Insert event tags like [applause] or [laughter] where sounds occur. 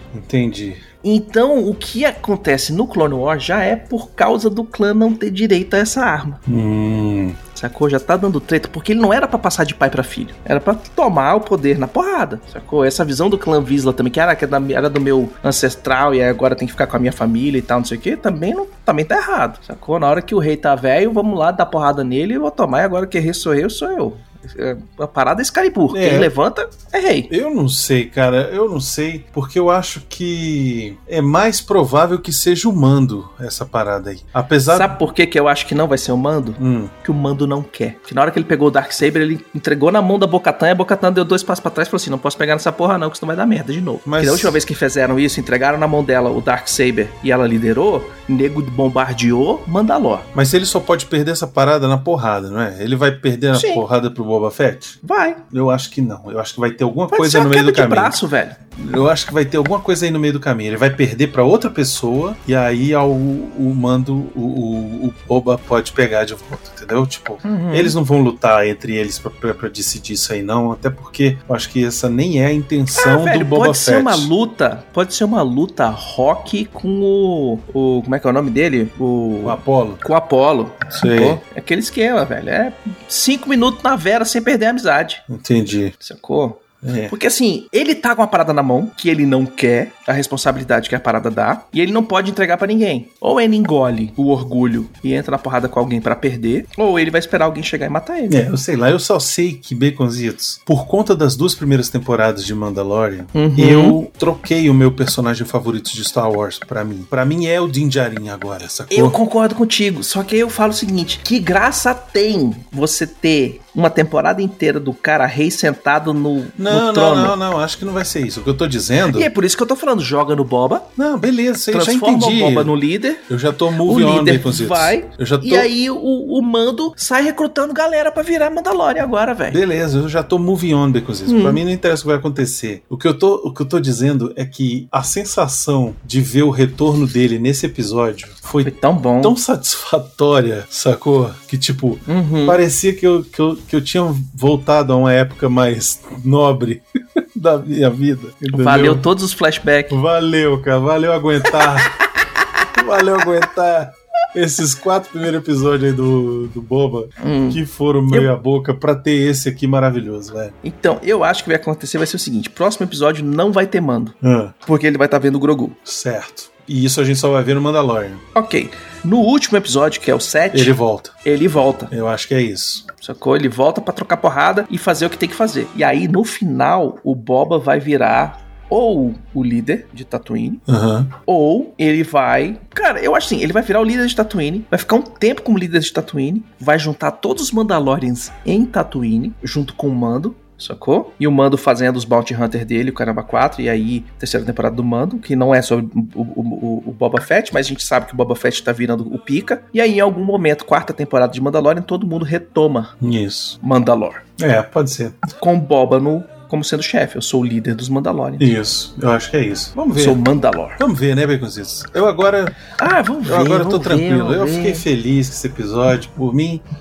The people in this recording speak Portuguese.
Entendi. Então, o que acontece no Clone Wars já é por causa do clã não ter direito a essa arma. Hum, Sacou? Já tá dando treta, porque ele não era pra passar de pai pra filho. Era pra tomar o poder na porrada. Sacou? Essa visão do clã Visla também, que era, que era da- era do meu ancestral e agora tem que ficar com a minha família e tal, não sei o que, também, não, também tá errado. Sacou? Na hora que o rei tá velho, vamos lá dar porrada nele e vou tomar. E agora que rei sou eu, sou eu. É, A parada é Excalibur. É. Quem levanta é rei. eu não sei, cara. Eu não sei, porque eu acho que é mais provável que seja o mando essa parada aí. Apesar. Sabe por que, que eu acho que não vai ser o mando? Hum, que o Mando não quer. Que na hora que ele pegou o Darksaber, ele entregou na mão da Bocatan e a Bocatan deu dois passos pra trás e falou assim: não posso pegar nessa porra, não, que senão vai dar merda de novo. Mas... Mas- Que da última vez que fizeram isso, entregaram na mão dela o Darksaber e ela liderou, nego bombardeou Mandalor. mas ele só pode perder essa parada na porrada, não é? Ele vai perder na Sim. porrada pro Boba Fett? Vai. Eu acho que não. Eu acho que vai ter alguma Pode ser coisa uma no meio queda do de caminho. braço, velho. Eu acho que vai ter alguma coisa aí no meio do caminho. Ele vai perder pra outra pessoa e aí ao, o mando, o, o, o Boba pode pegar de volta, entendeu? Tipo, Hum. eles não vão lutar entre eles pra- pra pra decidir isso aí, não. Até porque eu acho que essa nem é a Ah, intenção do velho, Boba pode ser Fett. uma luta, pode ser uma luta rock com o, o como é que é o nome dele? O, O Apolo. com o Apollo. Sei. Sacou? É aquele esquema, velho. É cinco minutos na Vera sem perder a amizade. Entendi. Sacou? É. Porque assim, ele tá com a parada na mão, que ele não quer, a responsabilidade que a parada dá, e ele não pode entregar pra ninguém. Ou ele engole o orgulho e entra na porrada com alguém pra perder, ou ele vai esperar alguém chegar e matar ele. É, eu sei lá, eu só sei que Baconzitos, por conta das duas primeiras temporadas de Mandalorian, Uhum. eu troquei o meu personagem favorito de Star Wars pra mim. Pra mim é o Din Djarin agora, sacou? Eu concordo contigo, só que aí eu falo o seguinte: que graça tem você ter uma temporada inteira do cara rei sentado no, no Não, não, trono? não, não, acho que não vai ser isso. O que eu tô dizendo. E é por isso que eu tô falando, joga no Boba, Não, beleza, eu já transforma o entendi. Boba no líder, Eu já tô moving o on, líder Baconzitos. vai, Eu já tô. e aí o, o Mando sai recrutando galera pra virar Mandalorian agora, velho. Beleza, eu já tô moving on, Baconzitos. Pra mim não interessa o que vai acontecer. O que, eu tô, o que eu tô dizendo é que a sensação de ver o retorno dele nesse episódio foi, Foi tão bom. tão satisfatória, sacou? Que tipo. Uhum. Parecia que eu, que, eu, que eu tinha voltado a uma época mais nobre [laughs] da minha vida. entendeu? Valeu todos os flashbacks. Valeu, cara. Valeu aguentar. valeu aguentar esses quatro primeiros episódios aí do, do Boba Hum. que foram meio a boca pra ter esse aqui maravilhoso, velho. Então, eu acho que vai acontecer vai ser o seguinte: próximo episódio não vai ter mando, Ah, porque ele vai estar vendo o Grogu. certo. E isso a gente só vai ver no Mandalorian. Ok. No último episódio, que é o 7, Ele ele, volta. volta. Eu acho que é isso. Sacou? Ele volta pra trocar porrada e fazer o que tem que fazer. E aí, no final, o Boba vai virar ou o líder de Tatooine, Aham. Ou ele vai. Cara, eu acho assim: ele vai virar o líder de Tatooine, vai ficar um tempo como líder de Tatooine, vai juntar todos os Mandalorians em Tatooine, junto com o Mando. Sacou? E o Mando fazendo os Bounty Hunter dele, o Caramba 4, e aí, terceira temporada do Mando, que não é sobre o, o- o- o Boba Fett, mas a gente sabe que o Boba Fett tá virando o pica. E aí, em algum momento, quarta temporada de Mandalorian, todo mundo retoma Isso. Mandalor. É, pode ser. Com Boba no como sendo chefe. Eu sou o líder dos Mandalorians. Isso, eu acho que é isso. Vamos ver. Sou Mandalor. Vamos ver, né, Baconzitos? Eu agora. Ah, vamos ver. Eu agora tô vamos ver, tranquilo. vamos eu ver. fiquei feliz com esse episódio. Por mim,